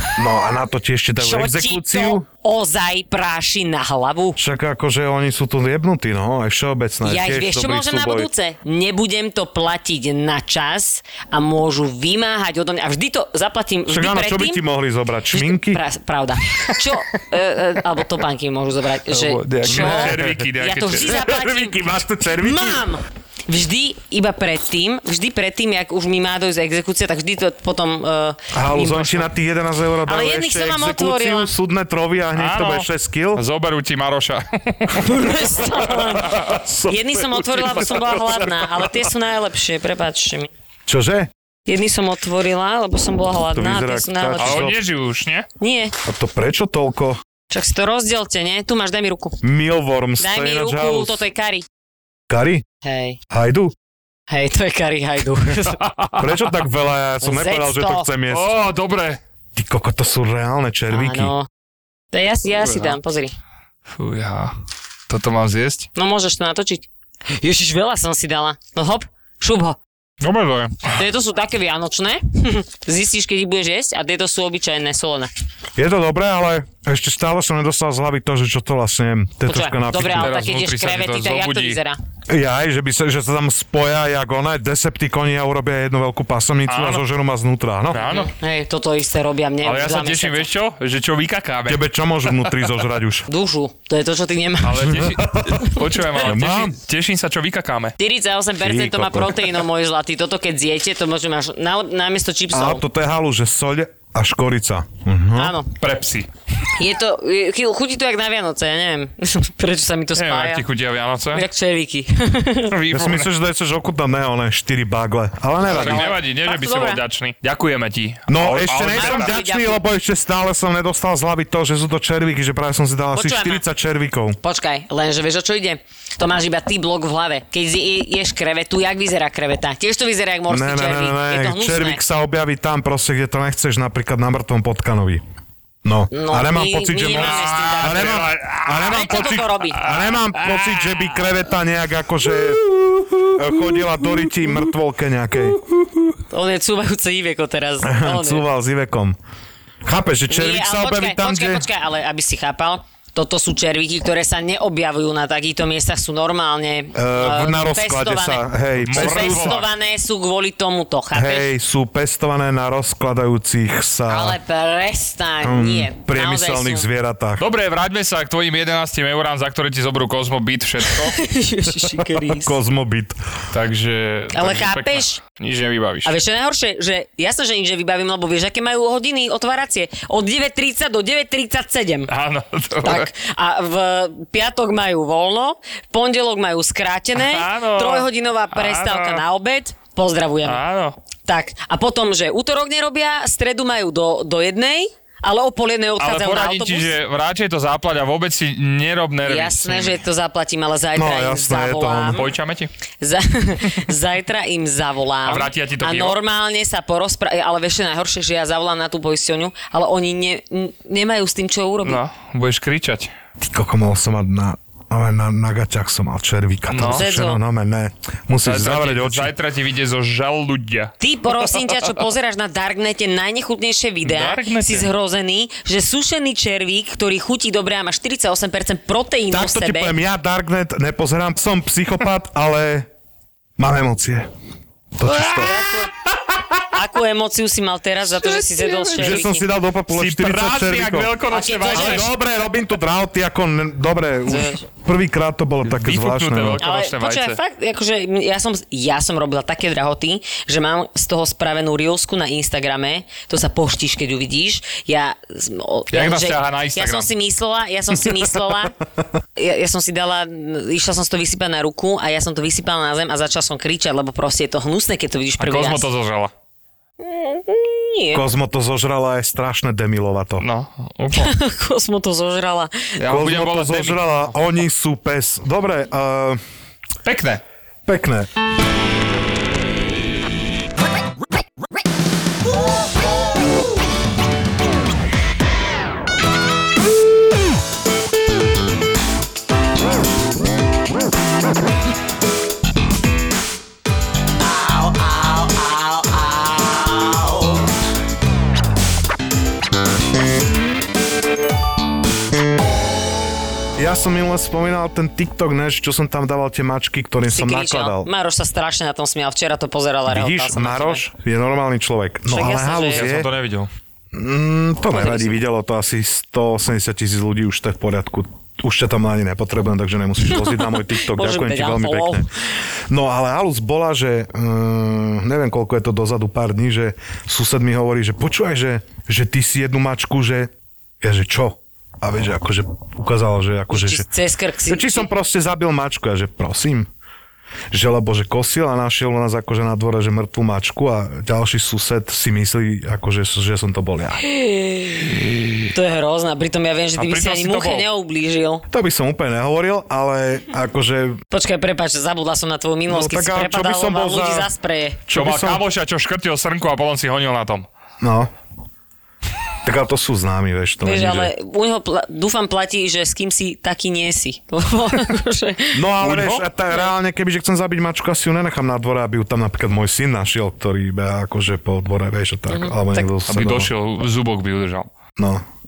No a na to ti ešte dajú Čo ti to exekúciu. ozaj práši na hlavu? Však akože oni sú tu jebnutí, no, aj všeobecné. Ja ich tiež vieš, čo dobrý môžem na súboj. budúce? Nebudem to platiť na čas a môžu vymáhať odo mňa. A vždy to zaplatím vždy Však áno, čo by predtým. ti mohli zobrať? Šminky? Pra, pravda. Čo, e, e, alebo topánky mi môžu zobrať. Že, čo? červíky, Ja nejaké to vždy čer- zaplatím. Červíky, máš tu červíky? Mám! Vždy iba predtým, vždy predtým, jak už mi má dojsť exekúcia, tak vždy to potom... Uh, Halus, oni ti na tých 11 eur dajú jedných ešte som vám exekúciu, otvorila. súdne trovy a hneď to Áno. bude 6 kg. Zoberú ti Maroša. Jedný som otvorila, lebo som bola hladná, ale tie sú najlepšie, prepáčte mi. Čože? Jedný som otvorila, lebo som bola hladná, a vyzerá ako tie sú tak- A najlepšie. on nežijú už, nie? Nie, A to prečo toľko? Čak si to rozdielte, nie? Tu máš, daj mi ruku. Mealworms, Daj to je mi ináč ruku, halus. toto je kari. Kari? Hej, Hajdu? hej, to je kari hajdu. Prečo tak veľa? Ja som Zeď nepovedal, že to to. Oh. chcem Ó, jesť. dobre. Ty koko, to sú reálne červíky. Áno. To Ja, si, ja Dobre, si no. dám, pozri. Fúja. Toto mám zjesť? No môžeš to natočiť. Ježiš, veľa som si dala. No hop, šup ho. Dobre to je. Tieto sú také vianočné, zistíš, keď ich budeš jesť a tieto sú obyčajné solené. Je to dobré, ale ešte stále som nedostal z hlavy to, že čo to vlastne je. To je troška na Počúvaj, dobre, ale Teraz tak keď ješ vnútri sa ti to krevety, tak jak to zobudí. vyzerá? Ja, že, by sa, že sa tam spoja, jak ona, Decepticoni a urobia jednu veľkú pasomnicu a Áno. zožerú ma znútra, no. Áno. Hej, toto isté robia mne. Ale ja už sa dva teším, mesiace. vieš čo? Že čo vykakáme. Tebe čo môžu vnútri zožrať už? Dušu, to je to, čo ty nemáš. Ale teším, počujem, ale Ja teším, mám. teším sa, čo vykakáme. 48% to Ty má kokos. proteínov, môj zlatý. Toto keď zjete, to môže máš na, namiesto Aha, čipsov. toto je halu, že soľ a škorica. Mhm. Áno. Pre psy. Je to, je, chy- chutí to jak na Vianoce, ja neviem, prečo sa mi to Neviem, ak spája. ti chutia Vianoce. Jak čevíky. Ja si myslím, že to je čo okutné, one, štyri bagle. Ale nevadí. Nevadí, nie, že by si No, Dobre. bol vďačný. Ďakujeme ti. No, Ale- ešte ale- nie som Áno, vďačný, ďakujem. lebo ešte stále som nedostal z hlavy to, že sú to červíky, že práve som si dal asi Počúvaj ma. 40 červíkov. Počkaj, lenže vieš, o čo ide? To máš iba ty blok v hlave. Keď si je- ješ krevetu, jak vyzerá kreveta? Tiež to vyzerá jak morský Ne, ne, ne, červík. ne, Je to ne, hnusné. červík sa objaví tam proste, kde to nechceš, napríklad na mŕtvom potkanovi. No, No, a nemám my- pocit, my že... nemáme mor- s tým a dávať. nemám, a nemám Prečo pocit, toto robí? a nemám pocit, že by kreveta nejak akože e, chodila do ryti mŕtvolke nejakej. On je cúvajúce Iveko teraz. On je. Cúval s Ivekom. Chápeš, že červík Nie, ale sa objaví počkaj, tam, počkaj, kde... počkaj, ale aby si chápal, toto sú červíky, ktoré sa neobjavujú na takýchto miestach, sú Eh, normálne eh, na rozklade pestované. sa, hej, sú mŕtvola. pestované, sú kvôli tomuto, chápeš? Hej, sú pestované na rozkladajúcich sa Ale prestaň, nie. mm, priemyselných naozaj sú- zvieratách. Dobre, vráťme sa k tvojim 11 eurám, za ktoré ti zoberú Kozmobit všetko. Ježiši Krist. Kozmobit. takže... Ale takže chápeš? Pekná. Nič nevybavíš. A vieš, čo je najhoršie? Že jasné, že nič nevybavím, lebo vieš, aké majú hodiny otváracie? Od 9.30 do 9.37. Áno, dobre. Tak. A v piatok majú voľno, v pondelok majú skrátené, Áno. trojhodinová Áno. prestávka na obed. Pozdravujeme. Áno. Tak, a potom, že útorok nerobia, stredu majú do, do jednej, ale o pol jednej Ale odchádzajú na poradím autobus. ti, že vráčej to záplať a vôbec si nerob nervy. Jasné, že to zaplatím, ale zajtra No, im jasné, je to zavolám. on. Pojčame ti? Za, zajtra im zavolám. A vrátia ti to A pivo? normálne sa porozprávajú, ale vieš, čo je najhoršie, že ja zavolám na tú poisťovňu, ale oni ne, n- nemajú s tým čo urobiť. No, budeš kričať. Ty koko, mal som mať na... Ale na, na gaťach som mal červíka. No. No. To Zezo. všetko, no, ne, ne. Musíš zavrieť ti, oči. zajtra ti vyjde zo žalúdia. Ty, prosím ťa, čo pozeráš na Darknete najnechutnejšie videá, Darknete? si zhrozený, že sušený červík, ktorý chutí dobre a má 48% proteínu Tak v to ti sebe. poviem, ja Darknet nepozerám, som psychopat, ale mám emócie. To čisto. Akú emóciu si mal teraz za to, že si zjedol Že som si červíky? dal do papule Si 40 prázdny, jak No, červíkov. veľkonočné A keď Ale vajce. Ježiš. dobre, robím tu drouty, ako ne, dobre, už prvýkrát to bolo také Vyfuknuté zvláštne. no. veľké. Ale Vianočné počúvaj, vajce. fakt, akože ja som, ja som robila také drahoty, že mám z toho spravenú reelsku na Instagrame, to sa poštíš, keď ju vidíš. Ja, som- o- Jak nás že- ťahá na ja Instagram? som si myslela, ja som si myslela, ja, ja som si dala, išla som si to vysypať na ruku a ja som to vysypala na zem a začala som kričať, lebo proste je to hnusné, keď to vidíš A prvý Kozmo raz. to zožala. Nie, Kozmo to zožrala aj strašne demilova to. No, úplne. Kozmo to zožrala. Ja budem Kozmo to volať Debbie. zožrala, oni sú pes. Dobre, uh, Pekné. pekné. Ja som minule spomínal ten TikTok, než čo som tam dával tie mačky, ktorým Si som nakladal. kričal. Maroš sa strašne na tom smial, včera to pozeral a rehotala Vidíš, sa na tebe. Maroš je normálny človek. No Však ale jasné, že halus je. Ja je, som to nevidel. mm, to nevadí, videlo to asi 180 tisíc ľudí, už to je v poriadku. Už ťa tam ani nepotrebujem, takže nemusíš loziť na môj TikTok. Môžem Ďakujem dať ti veľmi unfollow. pekne. No ale halus bola, že mm, neviem koľko je to dozadu pár dní, že sused mi hovorí, že počúvaj, že, že ty si jednu mačku, že ja že čo? A vieš, že akože ukázalo, že akože... Či že, cez krk že si... či som proste zabil mačku a že prosím. Že lebo, že kosil a našiel u nás akože na dvore, že mŕtvu mačku a ďalší sused si myslí, akože, že som to bol ja. To je hrozné, pritom ja viem, že ty A by si pritom ani si to muche bol. neublížil. To by som úplne nehovoril, ale akože... Počkaj, prepač, zabudla som na tvoju minulosť, No, keď tak si ale čo prepadal by som bol ľudí za- za... spreje. Čo by mal som- kamoša, čo škrtil srnku a potom si honil na tom. No. Tak Tak ale to sú známi, vieš, to není, Vieš, ale No, že... u neho pla- dúfam platí, že s kým si taký nie si. Lebo akože, No Buď ale ho? vieš, a tá, reálne, kebyže chcem zabiť mačku, asi ju nenechám na dvore, aby ju tam napríklad môj syn našiel, ktorý iba akože po dvore, vieš, a tak. Mm-hmm. Alebo niekto sa Aby doma- došiel, zubok by udržal. No.